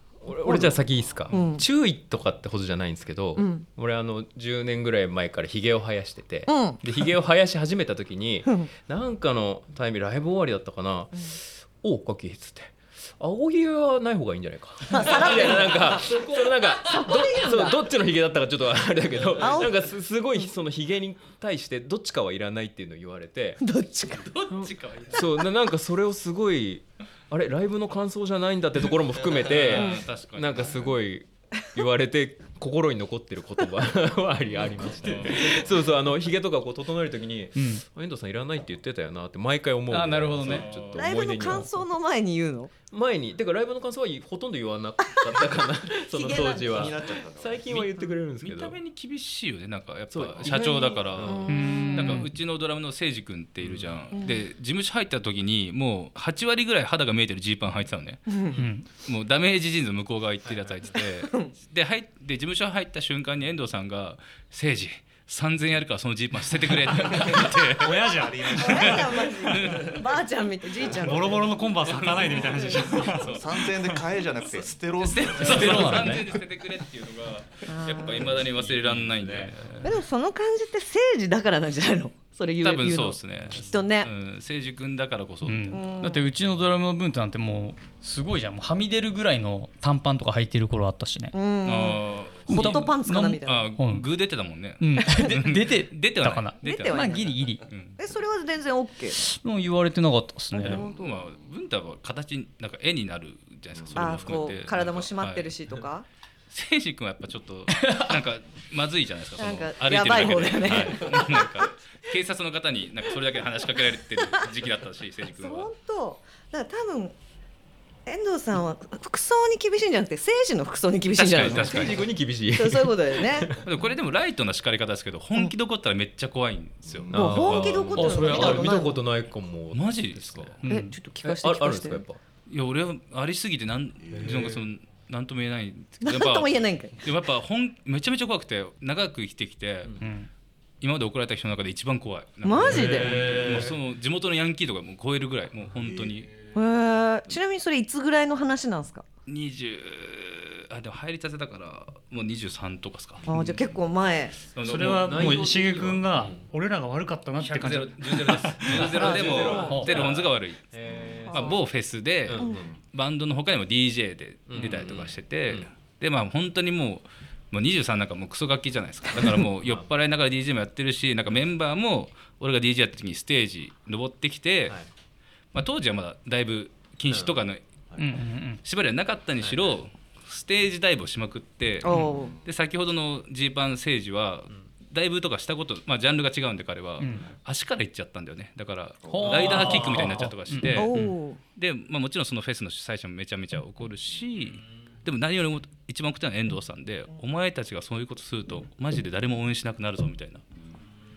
俺俺じゃあ先いいですか、うん注意とかってほどじゃないんですけど、うん俺あの10年ぐらい前からひげを生やしてて、うんでひげを生やし始めた時にうんなんかのタイミングライブ終わりだったかな「おうかき」っつって「青ひげはない方がいいんじゃないか」みたいななんかそのなんかどそうどっちのひげだったかちょっとあれだけど青なんかすすごいそのひげに対してどっちかはいらないっていうのを言われてどっちかどっちかはいい そうななんかそれをすごいあれライブの感想じゃないんだってところも含めてうん確かになんかすごい言われて心に残ってる言葉 はありありましてそうそうあのひげとかこう整える時に「遠藤さんいらないって言ってたよな」って毎回思うんであなるほどねそうちょっとライ思ブい出のに感想の前に言 うの前にてかライブの感想はほとんど言わなかったかなその当時はひげなんです最近は言ってくれるんですけ見どた目に厳しいよねなんかやっそうぱ社長だからうんなんかうちのドラムの誠司君っているじゃん、うんで事務所入った時にもう8割ぐらい肌が見えてるジーパン履いてたのね、うんもうダメージジーンズ向こう側行ってるやつ履いててで入って事務所入った瞬間に遠藤さんが「誠司3000円やるからそのジーパン捨ててくれ」って言って親じゃんばあちゃんみたいじいちゃんみたボいロボロのコンバース履かないでみたいな話でしょ 3000円で買えじゃなくて捨てろ捨て捨てろ完全に捨ててくれっていうのがやっぱいまだに忘れらんないんで、 えでもその感じって政治だからなんじゃないのそれ言う多分言そうのですねきっとねうん、誠司君だからこそって、うんだってうちのドラムの分担なんてもうすごいじゃんもうはみ出るぐらいの短パンとか履いてる頃あったしねうんあーホットパンツかなみたいなあーグー出てたもんね、 うん出て出てはないだから出て出てはなはないいまあギリギリ、うんえそれは全然 OK もう言われてなかったですね本当は文太は形になんか絵になるじゃないですかそれもあ含こめてう体も締まってるしとか誠司君はやっぱちょっ となんかまずいじゃないですかそのなんか歩いてるだけでやばい方だよねはいなんか警察の方になんかそれだけで話しかけられてる時期だったし誠司君は本当だから多分遠藤さんは服装に厳しいんじゃなくて政治の服装に厳しいんじゃないの確かに確かに厳しそうそういうことだ よねでもこれでもライトな叱り方ですけど本気で怒ったらめっちゃ怖いんですよ、もう本気で怒ってるのあそれある見たことないかもマジですか、えうんちょっと聞かせてえある聞かせてあるんですかやいや俺はありすぎてなん、なんかそのなんとも言えないんですけど なんとも言えないんかいでもやっぱ本めちゃめちゃ怖くて長く生きてきて、今まで怒られた人の中で一番怖いマジでへーもうその地元のヤンキーとかもう超えるぐらいもう本当にへーちなみにそれいつぐらいの話なんですか20あでも入りたてだからもう23とかですかあーじゃあ結構前それはもう石毛君が俺らが悪かったなって感じ10-0です10-0で もテルホンズが悪いへ、ーまあ、某フェスで、うんバンドの他にも DJ で出たりとかしてて、でまあ本当にもうもう23なんかもうクソガキじゃないですかだから もう酔っ払いながら DJ もやってるしなんかメンバーも俺が DJ やった時にステージ登ってきて、まあ、当時はまだだいぶ禁止とかのうんうんうん縛りはなかったにしろ、ステージダイブをしまくって、おうで先ほどのジーパン政治は、ダイブとかしたこと、まあ、ジャンルが違うんで彼は、うん足から行っちゃったんだよねだからほうライダーキックみたいになっちゃったとかして、うんおうで、まあ、もちろんそのフェスの主催者もめちゃめちゃ怒るし、でも何よりも一番怒ったのは遠藤さんで、お前たちがそういうことするとマジで誰も応援しなくなるぞみたいなっ